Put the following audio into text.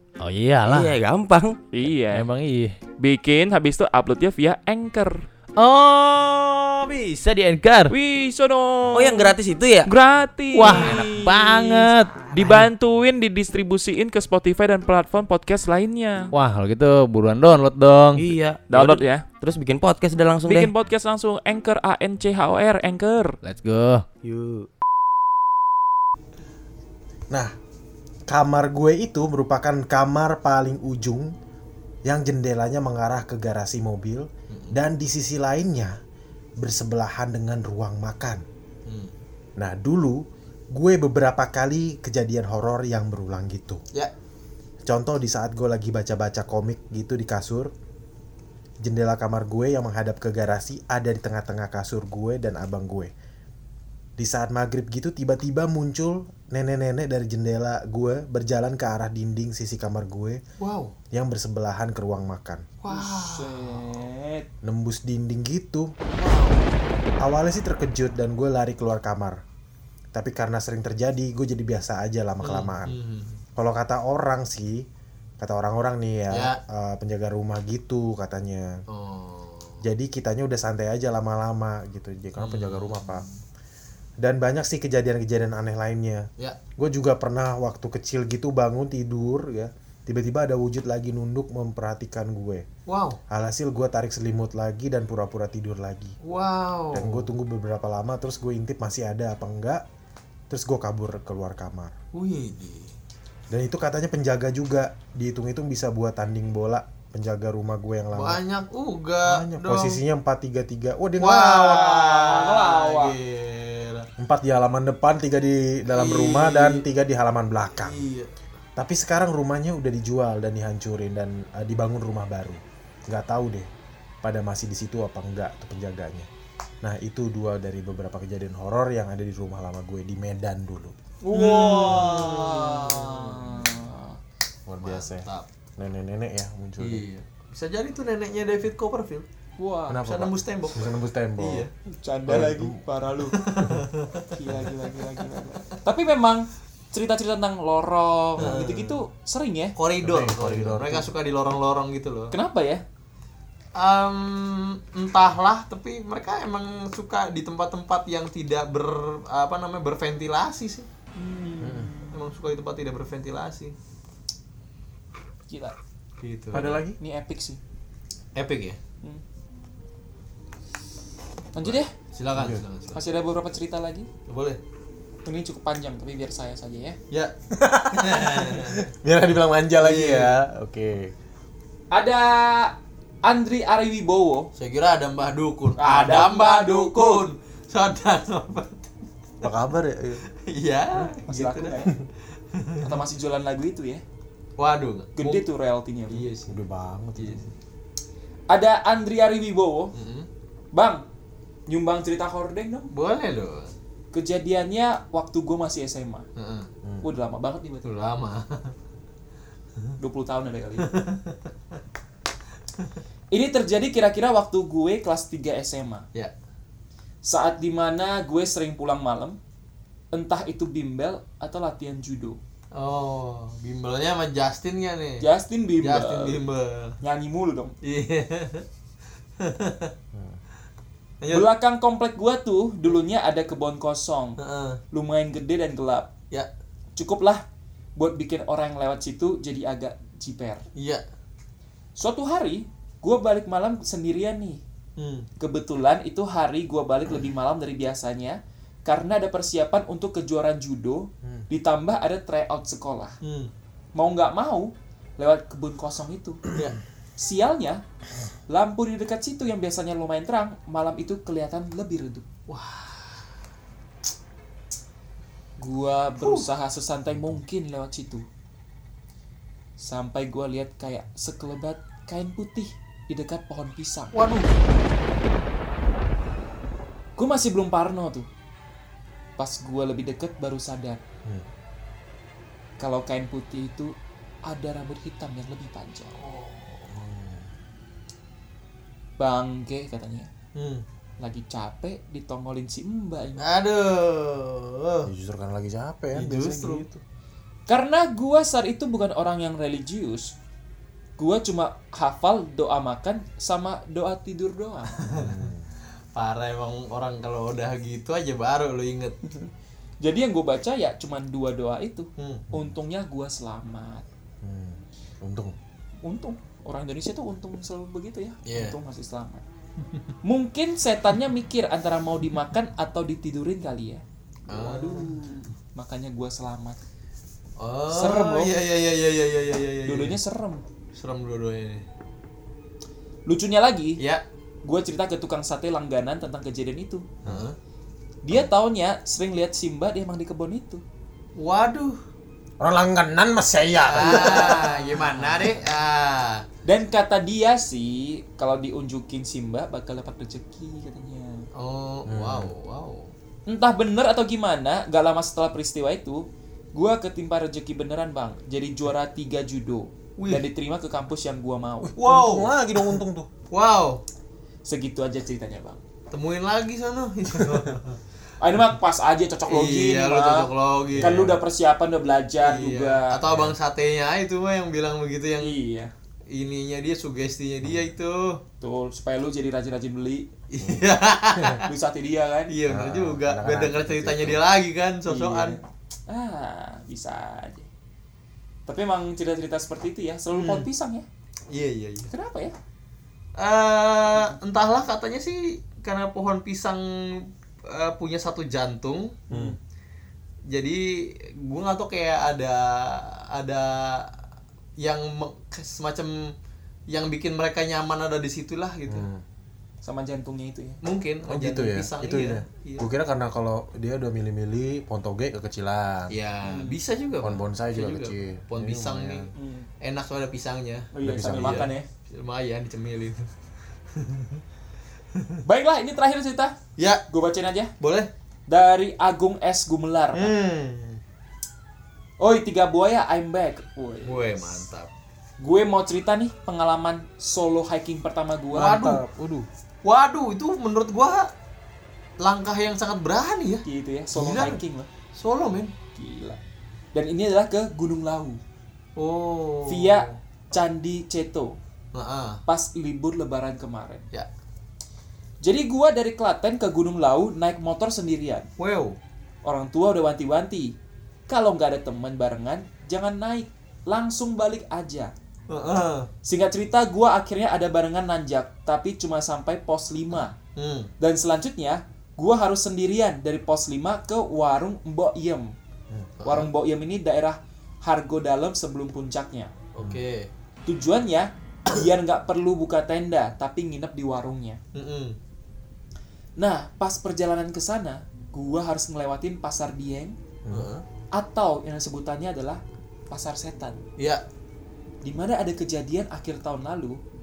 Oh iyalah. Iya kan? gampang. Iya. Emang iya. Bikin habis itu uploadnya via Anchor. Oh, bisa di anchor. Wih, sono. Oh yang gratis itu ya? gratis. Wah, enak banget. Dibantuin didistribusiin ke Spotify dan platform podcast lainnya. Wah, kalau gitu buruan download dong. Iya. Download ya. Terus bikin podcast udah langsung Bikin deh. podcast langsung Anchor A N C H O R Anchor. Let's go. Yuk. Nah, kamar gue itu merupakan kamar paling ujung yang jendelanya mengarah ke garasi mobil dan di sisi lainnya bersebelahan dengan ruang makan. Hmm. Nah, dulu gue beberapa kali kejadian horor yang berulang gitu. Ya, Contoh di saat gue lagi baca-baca komik gitu di kasur, jendela kamar gue yang menghadap ke garasi ada di tengah-tengah kasur gue dan abang gue. Di saat maghrib gitu tiba-tiba muncul nenek-nenek dari jendela gue berjalan ke arah dinding sisi kamar gue wow. yang bersebelahan ke ruang makan. Buset. Nembus dinding gitu. Awalnya sih terkejut dan gue lari keluar kamar. Tapi karena sering terjadi, gue jadi biasa aja lama-kelamaan. Hmm. Kalau kata orang sih, kata orang-orang nih ya, Ya. eh, penjaga rumah gitu katanya. Oh. Jadi kitanya udah santai aja lama-lama gitu. Jadi karena penjaga rumah pak. Dan banyak sih kejadian-kejadian aneh lainnya. Ya. Gue juga pernah waktu kecil gitu bangun tidur ya, tiba-tiba ada wujud lagi nunduk memperhatikan gue. Wow. Alhasil gue tarik selimut lagi dan pura-pura tidur lagi. Wow. Dan gue tunggu beberapa lama, terus gue intip masih ada apa enggak. Terus gue kabur keluar kamar. Wih. Dan itu katanya penjaga juga. Dihitung-hitung bisa buat tanding bola penjaga rumah gue yang lama. Banyak juga. Banyak. dong. Posisinya 4-3-3. Wah, Oh, dia Wah, ngelawak. ngelawak. Gila. 4 di halaman depan, 3 di dalam Ih. rumah, dan 3 di halaman belakang. Iya. Tapi sekarang rumahnya udah dijual dan dihancurin dan eh, dibangun rumah baru. Nggak tahu deh, pada masih di situ apa enggak tuh penjaganya. Nah itu dua dari beberapa kejadian horor yang ada di rumah lama gue di Medan dulu. Wah. Luar biasa ya. Mantap. Nenek-nenek ya muncul. Iya. Bisa jadi tuh neneknya David Copperfield. Wah. Kenapa Bisa Pak? nembus tembok. Bisa nembus tembok. Iya. Canda lagi, parah lu. Gila, gila, gila, gila. Tapi memang cerita-cerita tentang lorong gitu-gitu sering ya. Koridor, Tapi koridor. koridor. Mereka suka di lorong-lorong gitu loh. Kenapa ya? Em, entahlah, tapi mereka emang suka di tempat-tempat yang tidak ber apa namanya berventilasi sih. Emang suka di tempat tidak berventilasi. Gila. Gitu. Ada lagi? Ini epic sih. Epic ya. Hmm. Lanjut ya. Silakan, silakan, silakan. Masih ada beberapa cerita lagi. Boleh. Ini cukup panjang tapi biar saya saja ya. Ya. Biar dibilang manja lagi Iya. ya. Oke. Ada Andri Ariwibowo. Saya kira ada Mbah Dukun. Ada Ada Mbah Dukun. Saudara sobat. Apa kabar ya? Iya. Iya. Masih laku nggak ya? Atau masih jualan lagu itu ya? Waduh. nggak. Gede tuh royaltinya. Bro. Iya sih. Gede banget. Iya sih. Ada Andri Ariwibowo. Mm-mm. Bang, nyumbang cerita hordeng dong. Boleh dong. Kejadiannya waktu gue masih SMA. Heeh. Wah, udah lama banget Nah. nih berarti. Itu lama. 20 tahun ada kali. Ini terjadi kira-kira waktu gue kelas 3 SMA. ya. Saat dimana gue sering pulang malam, entah itu bimbel atau latihan judo. Oh, bimbelnya sama Justin nggak nih? Justin bimbel. Justin bimbel. Nyanyi mulu dong. Iya. Lanjut. Belakang komplek gue tuh dulunya ada kebun kosong. Heeh. Lumayan gede dan gelap. Ya. Cukuplah buat bikin orang yang lewat situ jadi agak ciper. Iya. Suatu hari, gue balik malam sendirian nih. Hmm. Kebetulan itu hari gua balik lebih malam dari biasanya karena ada persiapan untuk kejuaraan judo, ditambah ada tryout sekolah. Hmm. Mau nggak mau lewat kebun kosong itu. Ya. Sialnya, lampu di dekat situ yang biasanya lumayan terang, malam itu kelihatan lebih redup. Wah. Gua berusaha sesantai mungkin lewat situ. Sampai gua lihat kayak sekelebat kain putih di dekat pohon pisang. Waduh. Gue masih belum parno tuh. Pas gue lebih deket baru sadar. Hmm. Kalau kain putih itu ada rambut hitam yang lebih panjang. Oh. Bangke katanya. Hmm. Lagi capek ditongolin si mbak ini. Aduh. Ya, justru kan lagi capek ya. Ya, biasanya justru. gitu. Karena gua saat itu bukan orang yang religius. Gua cuma hafal doa makan sama doa tidur doang. Parah emang orang kalau udah gitu aja baru lu inget. Jadi yang gue baca ya cuman dua doa itu. Hmm. Untungnya gua selamat. Hmm. Untung. untung orang Indonesia tuh untung selalu begitu ya Iya. untung masih selamat mungkin setannya mikir antara mau dimakan atau ditidurin kali ya Ah. waduh makanya gua selamat Oh. Serem, Bro. Iya iya iya iya iya iya iya. iya, iya. dulunya serem serem dua-duanya ini. lucunya lagi Ya. gua cerita ke tukang sate langganan tentang kejadian itu Heeh. dia taunya sering lihat Simba dia emang di kebun itu Waduh. Orang langganan mas saya. Ah, gimana deh? Ah. dan kata dia sih kalau diunjukin Simba bakal dapat rezeki katanya Oh, wow, wow. entah bener atau gimana gak lama setelah peristiwa itu gua ketimpa rezeki beneran bang jadi juara 3 judo dan diterima ke kampus yang gua mau Wow. Untung lagi dong untung tuh. Wow. segitu aja ceritanya bang Temuin lagi sana. ah, ini mah pas aja cocok logi iya, ini, lu Bang. cocok logi. kan lu udah persiapan udah belajar Iya. juga Atau abang satenya itu mah yang bilang begitu yang iya ininya dia sugestinya dia itu. tuh supaya lu jadi rajin-rajin beli Iya. lu sate dia kan Iya bener juga. Gue denger ceritanya dia lagi kan, sosokan. Iya. ah bisa aja tapi emang cerita-cerita seperti itu ya selalu pohon pisang ya Iya iya iya. kenapa ya Eh, entahlah katanya sih karena pohon pisang eh, punya satu jantung. Hmm. Jadi gue nggak tahu kayak ada ada yang me- semacam yang bikin mereka nyaman ada di situlah gitu. sama jantungnya itu ya Mungkin Hmm. Oh jantung gitu ya. pisang itu iya. ya. Iya. Gue kira karena kalau dia udah milih-milih pohon toge kekecilan. Ya, bisa juga. Pohon Pak. bonsai Bisa juga kecil. Pohon Jadi pisang nih. lumayan. Hmm. Enak soalnya ada pisangnya. Oh iya, Bisa sambil Iya. makan ya. Lumayan dicemilin. Baiklah, ini terakhir cerita. ya, Gue bacain aja. boleh. Dari Agung S. Gumelar. Hmm. Oi, tiga buaya, I'm back. Woi. Gue mantap. Gue mau cerita nih pengalaman solo hiking pertama gue. Waduh. Waduh. Waduh, itu menurut gua langkah yang sangat berani ya. Gitu ya, solo Gila. hiking loh. Solo, men. Gila. Dan ini adalah ke Gunung Lawu. Oh. Via Candi Ceto. Heeh. Pas libur lebaran kemarin. Ya. Jadi gue dari Klaten ke Gunung Lawu naik motor sendirian. Wow. Orang tua udah wanti-wanti. Kalau nggak ada teman barengan, jangan naik. Langsung balik aja. Heeh. Singkat cerita, gua akhirnya ada barengan nanjak, tapi cuma sampai pos 5. Hmm. Dan selanjutnya, gua harus sendirian dari pos 5 ke warung Mbok Iem. Warung Mbok Iem ini daerah Hargo Dalam sebelum puncaknya. Oke. Tujuannya biar nggak perlu buka tenda, tapi nginep di warungnya. Mm-mm. Nah, pas perjalanan ke sana, gua harus ngelewatin pasar Dieng Heeh. atau yang sebutannya adalah pasar setan. Ya. di mana ada kejadian akhir tahun lalu